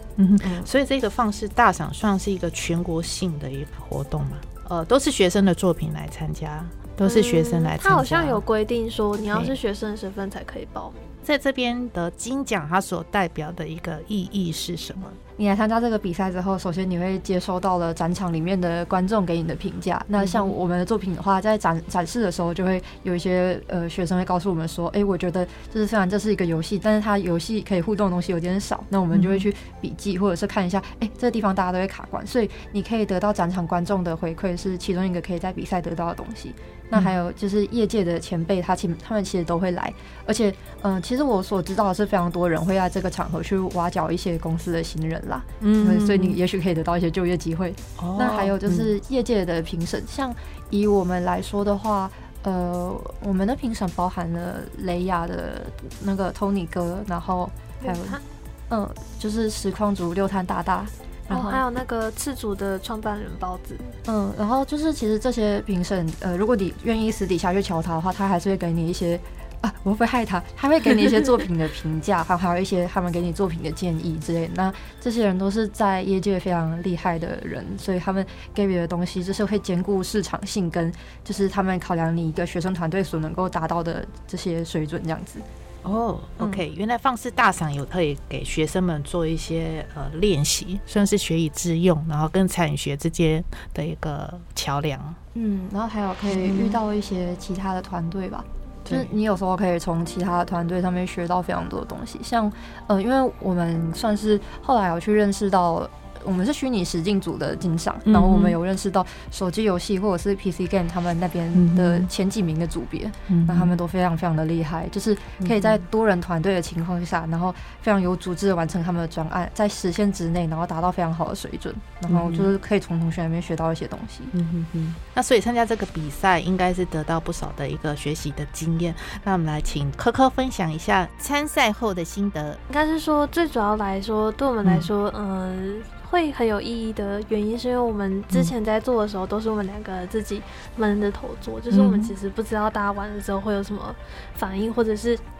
嗯，所以这个放肆大赏算是一个全国性的一个活动嘛？呃，都是学生的作品来参加，都是学生来参加。他好像有规定说，你要是学生身份才可以报名。在这边的金奖，它所代表的一个意义是什么？你来参加这个比赛之后，首先你会接收到了展场里面的观众给你的评价。那像我们的作品的话，在展展示的时候，就会有一些呃学生会告诉我们说：“哎，我觉得就是虽然这是一个游戏，但是它游戏可以互动的东西有点少。”那我们就会去笔记，或者是看一下，哎，这个地方大家都会卡关，所以你可以得到展场观众的回馈，是其中一个可以在比赛得到的东西。那还有就是业界的前辈，他其他们其实都会来，而且，嗯，其实我所知道的是非常多人会在这个场合去挖角一些公司的新人啦，嗯，所以你也许可以得到一些就业机会。那还有就是业界的评审，像以我们来说的话，呃，我们的评审包含了雷亚的那个 Tony 哥，然后还有，嗯，就是实况组六探大大。然后还有那个次组的创办人包子，嗯，然后就是其实这些评审，呃，如果你愿意私底下去瞧他的话，他还是会给你一些啊，我会不会害他？他会给你一些作品的评价，还 还有一些他们给你作品的建议之类的。那这些人都是在业界非常厉害的人，所以他们给予的东西就是会兼顾市场性跟就是他们考量你一个学生团队所能够达到的这些水准这样子。哦，OK，原来放肆大赏有可以给学生们做一些呃练习，算是学以致用，然后跟产学之间的一个桥梁。嗯，然后还有可以遇到一些其他的团队吧，就是你有时候可以从其他团队上面学到非常多的东西。像呃，因为我们算是后来有去认识到。我们是虚拟实境组的金赏，然后我们有认识到手机游戏或者是 PC game 他们那边的前几名的组别，那他们都非常非常的厉害，就是可以在多人团队的情况下，然后非常有组织的完成他们的专案，在时限之内，然后达到非常好的水准，然后就是可以从同学那边学到一些东西。嗯哼哼。那所以参加这个比赛应该是得到不少的一个学习的经验。那我们来请科科分享一下参赛后的心得。应该是说最主要来说，对我们来说，嗯。会很有意义的原因，是因为我们之前在做的时候，都是我们两个自己闷着头做，就是我们其实不知道大家玩的时候会有什么反应，或者是